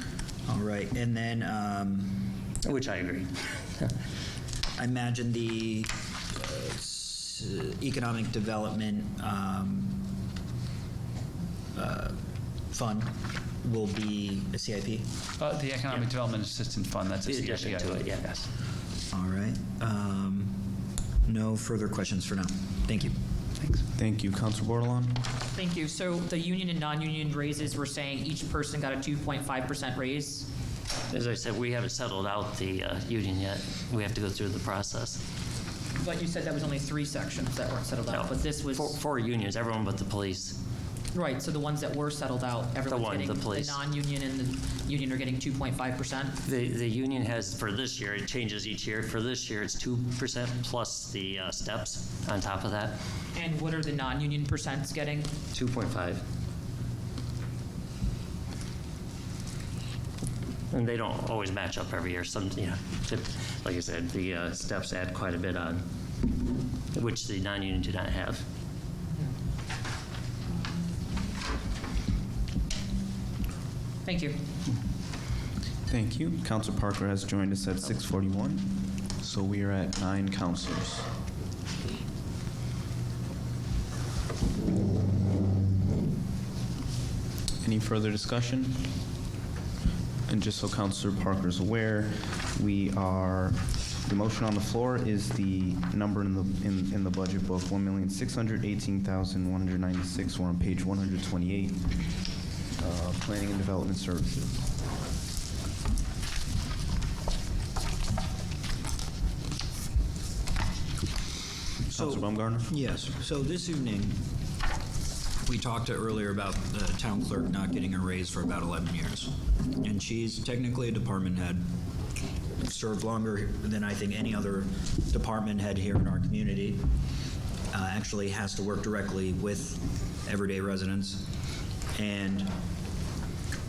All right. And then um, which I agree. I imagine the uh, s- economic development um, uh, fund will be a CIP. Uh, The Economic Development Assistance Fund, that's a The CIP. addition to it, yeah, yes. All right. Um, no further questions for now. Thank you. Thank you. Council Bordelon? Thank you. So the union and non-union raises, we're saying each person got a 2.5% raise? As I said, we haven't settled out the uh, union yet. We have to go through the process. But you said that was only three sections that weren't settled out, but this Four- was, Four unions, everyone but the police. right, so the ones that were settled out, everyone's one, getting, the the police. non-union and the union are getting 2.5%? The, the union has, for this year, it changes each year. For this year, it's 2% plus the uh, steps on top of that, And what are the non-union percents getting? 2.5. And they don't always match up every year. Some, you know, tip- like I said, the uh, steps add quite a bit on, which the non-union do not have. Thank you. Thank you. Council Parker has joined us at 6:41, so we are at nine councilors. Any further discussion? And just so Councilor Parker's aware, we are, the motion on the floor is the number in the, in in the budget book, 1618196 We're on page 128, uh, Planning and Development Services. So- Councilor Baumgartner? Yes, so this evening, we talked earlier about the town clerk not getting a raise for about 11 years. And she's technically a department head, served longer than I think any other department head here in our community. Uh, Actually has to work directly with everyday residents. And